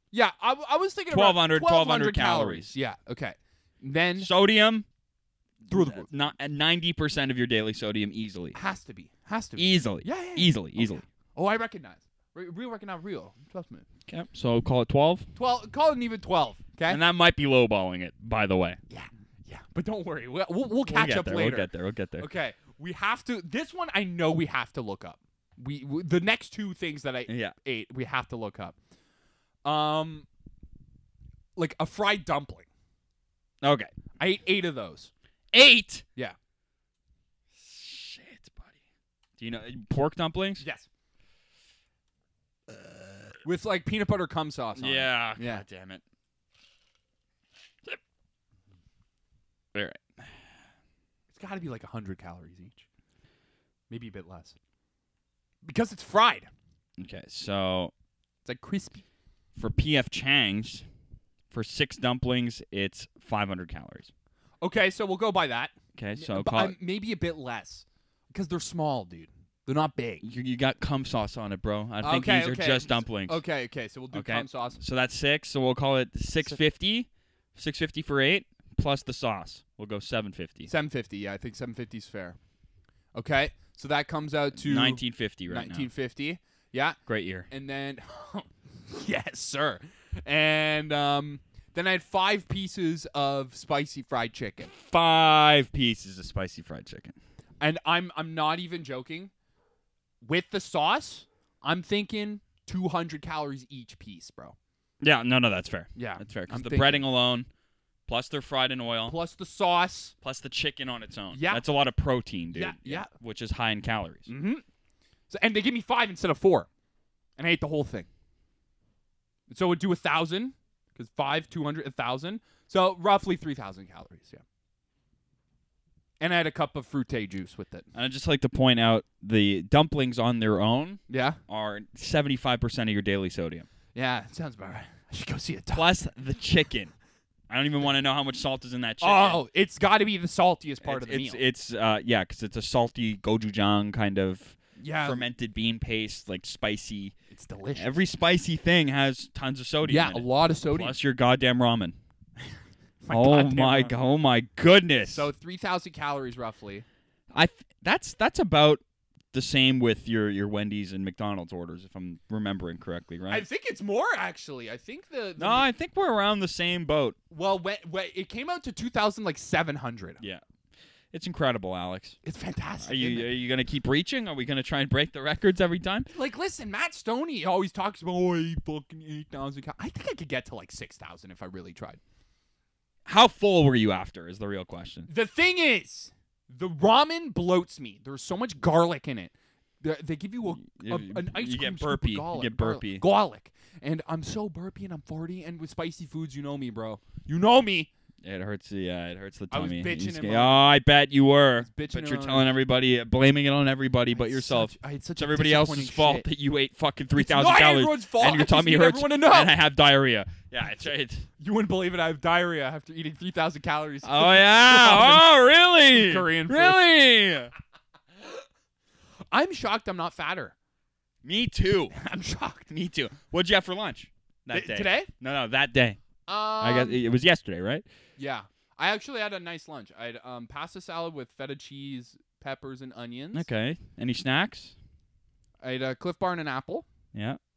Yeah, I, w- I was thinking about 1200, 1200 calories. Yeah, okay. Then Sodium, through the roof. not uh, ninety percent of your daily sodium easily, Has to be. Has to be. easily, Yeah, yeah, yeah. easily, easily. Oh, I recognize. Re- real recognize real. Trust me. Okay. So call it 12, 12, call it an even 12, okay? and that might be lowballing it. By the way, yeah, yeah. But don't worry. We'll, we'll, we'll catch we'll get up there. later. We'll get there. We'll get there. Okay, we have to. This one I know we have to look up. We, w the next two things that I Yeah. ate we have to look up. Um, like a fried dumpling. Okay. I ate eight of those. Eight. Yeah. Shit, buddy. Do you know uh, pork dumplings? Yes. Uh, With like peanut butter cum sauce. On It. Yeah. Yeah. God damn it. All right. It's got to be like hundred calories each, maybe a bit less, because it's fried. Okay. So It's like crispy. for PF Chang's, for six dumplings, it's 500 calories. Okay, so we'll go by that. Okay. So But call I'm- maybe a bit less because they're small, dude. They're not big. you, you got cum sauce on it, bro. I think okay, these are okay. just dumplings. Okay, okay. So we'll do Okay. cum sauce. So that's six. So we'll call it 650. 650 for eight plus the sauce. We'll go 750. Seven fifty. Yeah, I think seven fifty is fair. Okay, so that comes out to 1950 right nineteen now. fifty. Yeah, Great year. and then yes, sir. And um, then I had five pieces of spicy fried chicken. Five pieces of spicy fried chicken. And I'm I'm not even joking. With the sauce, I'm thinking 200 calories each piece, bro. Yeah, no, no, that's fair. Yeah, that's fair. I'm Because the thinking- breading alone, plus they're fried in oil, Plus the sauce. plus the chicken on its own. Yeah. that's a lot of protein, dude. Yeah, yeah. which is high in calories. Mm-hmm. So, and they give me five instead of four, and I ate the whole thing. So it would do a thousand because five, two hundred, a thousand. So roughly three thousand calories. Yeah. And I had a cup of fruité juice with it. And I just like to point out the dumplings on their own Yeah. are seventy five percent of your daily sodium, Yeah, it sounds about right. I should go see a doc. plus the chicken. I don't even want to know how much salt is in that chicken. Oh, it's got to be the saltiest part it's, of the it's, meal. It's uh, yeah, because it's a salty gochujang kind of yeah, fermented bean paste, like spicy. it's delicious. Every spicy thing has tons of sodium. yeah, in a it. lot of sodium. Plus your goddamn ramen. My oh goddamn my ramen. go- oh my goodness. So three thousand calories roughly. I th- that's that's about the same with your your Wendy's and McDonald's orders if I'm remembering correctly, right? I think it's more actually. I think the, the no, I think we're around the same boat. well, when, when, it came out to two thousand like seven hundred. Yeah. It's incredible, Alex. It's fantastic. Are isn't you it? are you going to keep reaching? Are we going to try and break the records every time? like, listen, Matt Stoney always talks about oh, I ate fucking eight thousand. Cal-. I think I could get to like six thousand if I really tried. How full were you after is the real question. The thing is, the ramen bloats me. There's so much garlic in it. They, they give you a, You- a- an ice you cream get scoop of burpy. You garlic, get garlic- burpy. garlic. And I'm so burpy, and I'm 40, and with spicy foods, you know me, bro. You know me. It hurts the uh, it hurts the I was tummy. bitching You him sca- on- oh, I bet you were. was bitching but him you're on- telling everybody, blaming it on everybody but It's yourself. such- I had such It's a everybody else's disappointing fault shit. that you ate fucking three thousand not calories. everyone's fault. And I your just tummy need hurts. everyone to know. And I have diarrhea. Yeah, it's right. You wouldn't believe it. I have diarrhea after eating 3,000 calories. Oh yeah. oh really? Korean food. Really? I'm shocked I'm not fatter. Me too. I'm shocked. Me too. What'd you have for lunch that Th- day? Today? No, no, that day. Um, I guess it was yesterday, right? Yeah, I actually had a nice lunch. I had um, pasta salad with feta cheese, peppers, and onions. Okay. Any snacks? I had a Cliff Bar and an apple, Yeah.